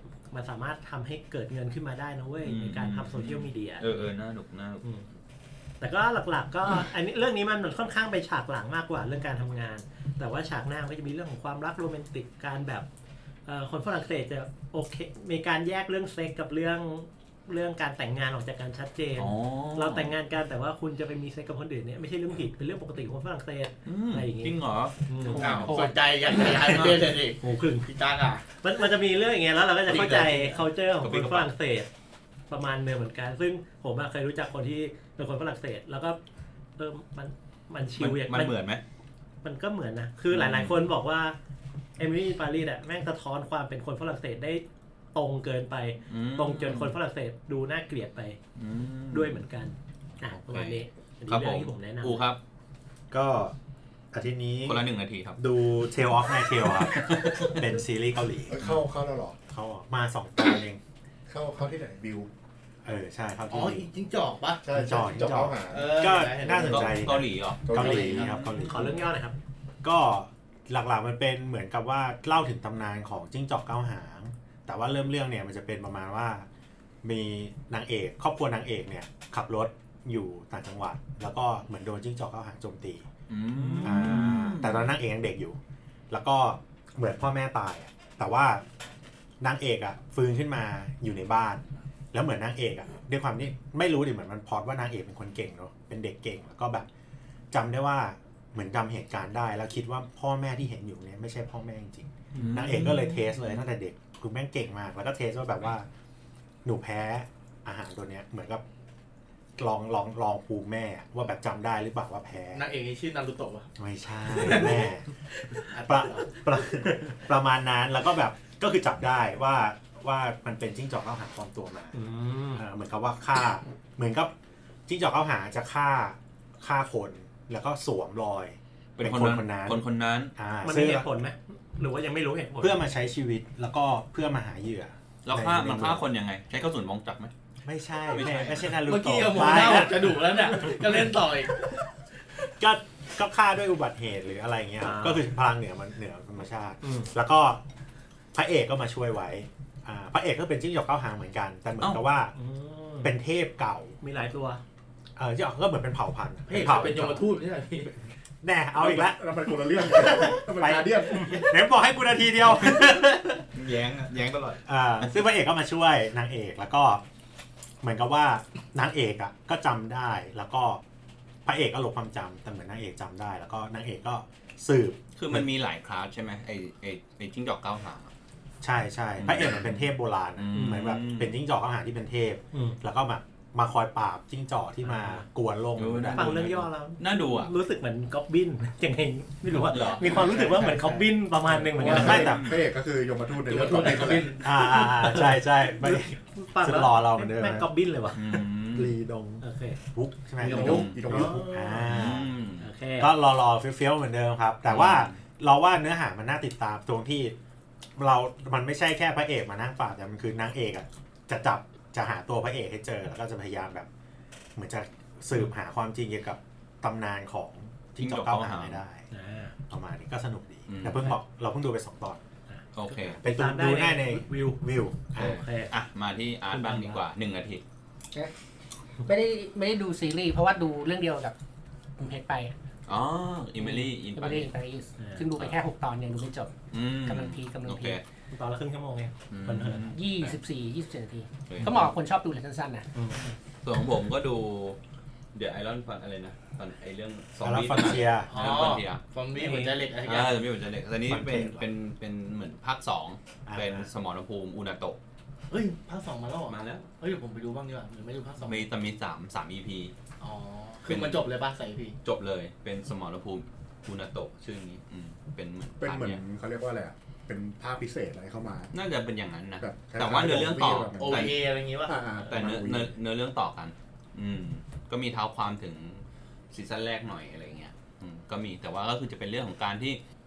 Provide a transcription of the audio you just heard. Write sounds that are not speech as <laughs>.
มันสามารถทำให้เกิดเงินขึ้นมาได้นะเว้ย อืม ในการทำโซเชียลมีเดีย เออเออน่าหนุกน่าหนุก อืมแต่ก็หลักๆ ก็ อันนี้เรื่องนี้มันเหมือนค่อนข้างไปฉากหลังมากกว่าเรื่องการทำงาน แต่ว่าฉากหน้าก็จะมีเรื่องของความรักโรแมนติกการแบบเอ่อคนฝรั่งเศสจะโอเค มีการแยกเรื่องเซ็กกับเรื่องเรื่องการแต่งงานออกจากกันชัดเจน อ๋อ เราแต่งงานกันแต่ว่าคุณจะไปมีเซ็กกับคนอื่นเนี่ยไม่ใช่เรื่องผิดเป็นเรื่องปกติของคนฝรั่งเศส อืม อะไรอย่างงี้ จริงเหรอ อืม อ้าวสนใจยันขยายไปเรื่อยเลยดิ โอ้โหครึ่ง พี่จ้างอ่ะ มันมันจะมีเรื่องอย่างเงี้ยแล้วเราก็จะเข้าใจ culture ของ กระ ค ปี้ น กระ ฝ เป๋า รั่งเศสประมาณเนึงเหมือนกัน ซึ่งผมอะเคยรู้จักคนที่เป็นคนฝรั่งเศส แล้วก็เออมันมันชิ มั ล น อย่าง มันเหมือนไหม มันก็เหมือนนะ คือหลายๆคนบอกว่าเอมิลี่ปารีสอะแม่งสะท้อนความเป็นคนฝรั่งเศสได้ตรงเกินไป อืม ตรงจนคนฝรั่งเศสดูน่าเกลียดไป อืม ด้วยเหมือนกันอ่ะประมาณนี้อัน ครับ นี้เรื่ ผ อง ม ที่ผมแนะนำ อูครับ ก็อาทิตย์นี้ คนละหนึ่งนาทีครับ ดู Tale of Night Tale <laughs> ครับ เป็นซีรีส์เกาหลี เอ้ยเข้าเข้าแล้วเหรอ เขามาสองตอนเอง เข้าเข้าที่ไหนบิว เออ ใช่เท่า อ๋อที่ดี อีกจิ้งจอกปะ ใช่จจอ อ ด ด จอด เข้าหา เออ ก็ เห็ไหม น่าสน เห็ไหม ใจ เกาหลีเหรอ เกา เกา ห ห ลี ลีครับเกาหลี ขอเรื่องย่อหน่อยครับ ก็หลักๆมันเป็นเหมือนกับว่าเล่าถึงตำนานของจิ้งจอกเก้าหาง แต่ว่าเริ่มเรื่องเนี่ยมันจะเป็นประมาณว่า มีนางเอกครอบครัวนางเอกเนี่ยขับรถอยู่ต่างจังหวัด แล้วก็เหมือนโดนจิ้งจอกเก้าหางโจมตี อืม อ่าแต่ตอนนนนางเอกยังเด็กอยู่ แล้วก็เหมือนพ่อแม่ตายอะแต่ว่านางเอกอะฟื้นขึ้นมาอยู่ในบ้าน แล้วเหมือนนางเอกอะด้วยความที่ไม่รู้ดิเหมือนมันพล็อดว่านางเอกเป็นคนเก่งเนาะเป็นเด็กเก่งแล้วก็แบบจำได้ว่าเหมือนจำเหตุการณ์ได้ แล้วคิดว่าพ่อแม่ที่เห็นอยู่เนี่ยไม่ใช่พ่อแม่จริงๆนางเอกก็เลยเทสเลยตั้งแต่เด็กคือแม่งเก่งมาก แล้วก็เทสว่าแบบว่าหนูแพ้อาหารตัวเนี้ยเหมือนกับลองลองลองภูมิแม่อะว่าแบบจำได้หรือเปล่าว่าแพ้ นางเอกนี่ชื่อนารุโตะวะ ไม่ใช่ <laughs> แม่ประประประมาณนั้นแล้วก็แบบก็คือจับได้ว่าว่ามันเป็นจิ้งจอกเข้าหางปลอมตัวมา อืม เออเหมือนกับว่าฆ่า เหมือนกับจิ้งจอกเข้าหางจะฆ่าฆ่าคนแล้วก็สวมรอย เป็นคนนั้น เป็นคนคนนั้น คนคนนั้น อ่า มัน ซึ่ มี ง เหตุผลไหมหรือว่ายังไม่รู้เหตุผล เพื่อมาใช้ชีวิตแล้วก็เพื่อมาหาเหยื่อ แล้วฆ่า ใน มันฆ่าคนยังไง ใช้กระสุนมองจับไหม ไม่ใช่ไม่ใช่ไม่ใช่นารู เมื่อ โต กี้เอาหมอะ หน้า ไป บอกจะดุแล้วเนี่ยก็เล่นต่ออีก ก็ก็ฆ่าด้วยอุบัติเหตุหรืออะไรเงี้ยครับ อ่า ก็คือพลังเหนือมันเหนือธรรมชาติ อืม แล้วก็พระเอกก็มาช่วยไว้อ่าพระเอกก็เป็นจิ้งจอกเก้าหางเหมือนกัน แต่เหมือนกับว่าเป็นเทพเก่า มีหลายตัว เออจิ้งจอกก็เหมือนเป็นเผ่าพันธุ์ เฮ้ย เผ่า เป็นยมทูตไม่ใช่พี่ แน่เอาอีกแล้ว เราเป็นคนละเรื่อง <laughs> เราเป็นการเดียน เดี๋ยวบอกให้กูนาทีเดียว <laughs> แย้งอะแย้งตลอด อ่าซึ่งพระเอกก็มาช่วยนางเอกแล้วก็ เหมือนกับว่านางเอกอ่ะก็จำได้แล้วก็พระเอกก็หลบความจำแต่เหมือนนางเอกจำได้ แล้วก็นางเอกก็สืบ คือมันมีหลายคลาสใช่ไหมไอไอไอจิ้งจอกเก้าวหาง ใช่ใช่พระเอกมันเป็นเทพโบราณ อื อะ ม เหมือนแบบเป็นจิ้งจอกอาหารที่เป็นเทพ อืม แล้วก็มามาคอยปราบจิ้งจอกที่มากวนโลกมนุษย์อะ ฟังเรื่องย่อแล้ว น่าดูอ่ะ รู้สึกเหมือนก๊อบบินยังไงไม่รู้ว่า เหรอ มีความรู้สึกว่าเหมือนก๊อบบินประมาณหนึงเหมือนกัน ไม่แต่ พระเอกก็คือยมทูตใน ย เรื่อมง ทู ต่ ต อ ไหน ไป ก็ เขา เป็ เล่ น น อ่าอ่าอ่าใช่ใช่ไม่ ฟัง จะรอเราเหมือนเดิม แม่งก๊อบบินเลยว่ะ อืม ลีดง โอเค บุ๊กใช่ไหม ลี อีด ดงงยุกอีดงยุก อ่า อืม โอเค ก็รอรอๆเฟี้ยวๆเหมือนเดิมครับ แต่ว่าเราว่าเนื้อหามันน่าติดตามตรงที่เรา มันไม่ใช่แค่พระเอกมานั่งปราบแต่มันคือนางเอกอะจะจับจะหาตัวพระเอกให้เจอแล้วก็จะพยายามแบบ เหมือนจะสืบหาความจริงเกี่ยวกับตำนานของจิ้งจอกเก้าหางให้ได้ อ่า ประมาณนี้ก็สนุกดี อืม แต่เพิ่งบอกเราเพิ่งดูไปสองตอน โอเค ไปดูดูได้ใน วิว วิว เอ อ่ะ อ โอเค อ่ะ มาที่อาร์ตบ้างดีกว่าหนึ่งอาทิตย์ ไม่ได้ไม่ได้ดูซีรีส์เพราะว่าดูเรื่องเดียวกับผมเพชรไป อ๋ออิมเบรี่อิน ไม่ ปา ได้ รี อินปารีส อ่า ซึ่งดูไปแค่ 6 ตอนยังดูไม่จบ อืม กำลังพีคกำลังพีค โอเค ตอนละครึ่งชั่วโมงเอง อืม บันเทิง 24 27นาที โค ก็เหมาะกับคนชอบดูอะไรสั้นๆนะ ส่วนของผมก็ดูเดี๋ยวไอรอนฟันอะไรนะฟันไอเรื่องซอม แล้ว บี้ ฟันเชีย อ๋อฟอมบี้หัวใจเหล็กอะไรอย่าอ่างเงี้ย แต่ไม่เหมือนจะเด็กแต่นี่เป็น Frontier เป็นเป็นเหมือนภาคสองเป็นสมรภูมิอุนาโตะ เฮ้ยภาคสองมาแล้วเหรอ มาแล้ว เฮ้ยเดี๋ยวผมไปดูบ้างดีกว่าหรือไม่ดูภาคสอง มีแต่มีสามสาม EP อ๋อคือมันจบเลยป่ะใส่พี่ จบเลยเป็นสมรภูมิอุนาโตะชื่อนี้อืมเป็นเหมือน เป็นเหมือน ภาคย เขาเรียกว่าอะไรอะเป็นภาคพิเศษอะไรเข้ามา น่าจะเป็นอย่างนั้นนะ แบบ แต่ว่าเนื้อเรื่องต่อ โอเออะไรอย่างงี้ป่ะ อ่าๆ แต่เนื้อ ประมาณ เนื้อเนื้อเรื่องต่อกัน อืม ก็มีเท้าความถึงซีซั่นแรกหน่อยอะไรเงี้ย อืม ก็มี แต่ว่าก็คือจะเป็นเรื่องของการที่